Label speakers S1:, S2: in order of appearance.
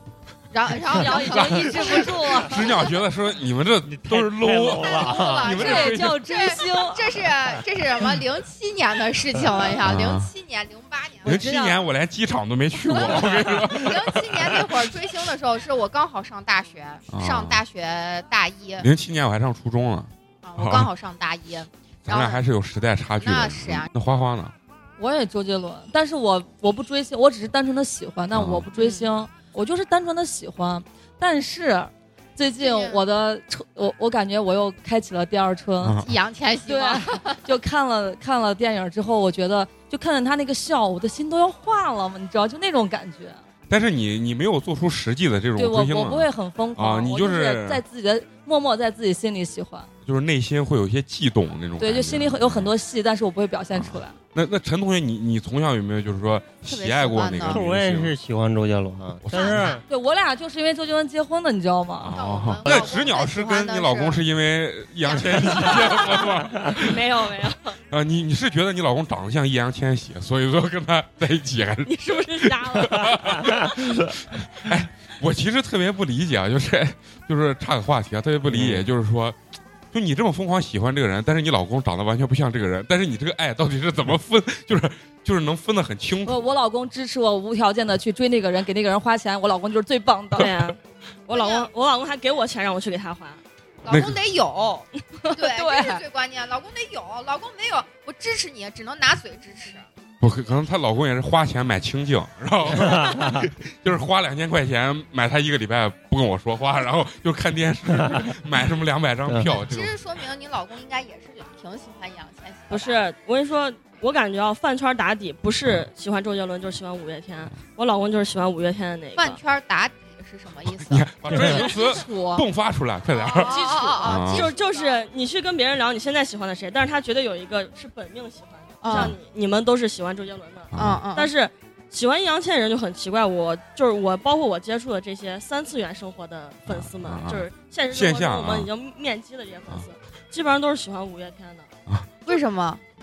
S1: 然 后然后
S2: 然后已 经抑制不住了，
S3: 知鸟觉得说你们这
S4: 你太
S3: 都是
S4: 太
S3: low
S4: 了啊。
S3: 你们
S5: 这也叫追星。
S1: 这是这是什么？零七年的事情了，你
S3: 啊
S1: 想，零七年、零八年，
S3: 零七年我连机场都没去过，我跟你说，
S1: 零七年那会儿追星的时候，是我刚好上大学，上大学大一啊，
S3: 啊零七年我还上初中了，
S1: 我刚好上大一，
S3: 咱俩还是有时代差距的。嗯
S1: 那是啊
S3: 那花花呢？
S5: 我也周杰伦，但是我我不追星，我只是单纯的喜欢，但
S3: 哦
S5: 我不
S2: 嗯
S5: 追星，我就是单纯的喜欢。但是最
S1: 最
S5: 近
S1: 近
S5: 我的车，我我感觉我又开启了第二春，
S3: 啊，
S1: 易烊千玺
S5: 对
S1: 嘛，，
S5: 就看了看了电影之后，我觉得就看见他那个笑，我的心都要化了嘛，你知道，就那种感觉。
S3: 但是你你没有做出实际的这种
S5: 对我
S3: 追星
S5: 我不
S3: 啊，
S5: 会很疯狂，
S3: 啊你
S5: 我
S3: 就
S5: 就是在自己的默默在自己心里喜欢，
S3: 就是内心会有一些悸动那种感觉。
S5: 对，就心里有很多戏，但是我不会表现出来。
S3: 那那陈同学，你你从小有没有就是说喜爱过哪
S1: 特别
S3: 个
S1: 喜欢的
S4: 我也
S3: 明
S4: 是
S3: 星？
S4: 喜欢周杰伦，啊但是
S5: 对我俩就是因为周杰伦结婚的，你知道吗？
S3: 哦，
S1: 那我
S3: 那
S1: 们
S3: 纸鸟是跟你老公是因为易烊 千玺结婚吗？
S2: 没有没有，
S3: 啊，你你是觉得你老公长得像易烊千玺，所以说跟他在一起还是？
S2: 你是不是瞎了？
S3: 我其实特别不理解啊，就是 就是岔个话题啊，特别不理解，
S4: 嗯
S3: 就是说，就你这么疯狂喜欢这个人，但是你老公长得完全不像这个人，但是你这个爱到底是怎么分？ 就是就是能分得很清楚。
S5: 我我老公支持我无条件的去追那个人，给那个人花钱，我老公就是最棒的。
S2: 对啊哎呀、我老公我老公还给我钱让我去给他花，
S1: 老
S3: 那
S1: 公得有，对，
S5: 对
S1: 这是最关键。老公得有，老公没有，我支持你，只能拿嘴支持。
S3: 不可可能，她老公也是花钱买清净，然后就是花两千块钱买她一个礼拜不跟我说话，然后就看电视，买什么两百张票这
S1: 其
S3: 种。
S1: 实说明你老公应该也是挺喜欢易烊千玺的吧，
S2: 不是，我跟你说，我感觉啊，饭圈打底不是喜欢周杰伦就是喜欢五月天，我老公就是喜欢五月天的那个。
S1: 饭圈打底是什么意思
S3: 你？看，把专业名
S5: 基
S3: 词
S2: 哦
S5: 础，
S3: 迸发出来，快点儿！
S1: 哦
S2: 基础
S1: 哦哦
S3: 啊
S1: 哦基
S2: 就
S1: 础
S2: 就是你去跟别人聊你现在喜欢的谁，但是他绝对有一个是本命喜欢的，
S1: 嗯
S2: 像你你们都是喜欢周杰伦的，
S3: 啊
S1: 嗯嗯，
S2: 但
S1: 是
S2: 是喜欢易烊千玺人就很奇怪，我就是我，包括我接触的这些三次元生活的粉丝们，
S3: 啊啊啊
S2: 就是现实
S3: 现
S2: 生活中
S3: 象啊啊
S2: 我们已经面基的这些粉丝，基本上都是喜欢五月天的，
S1: 为什么？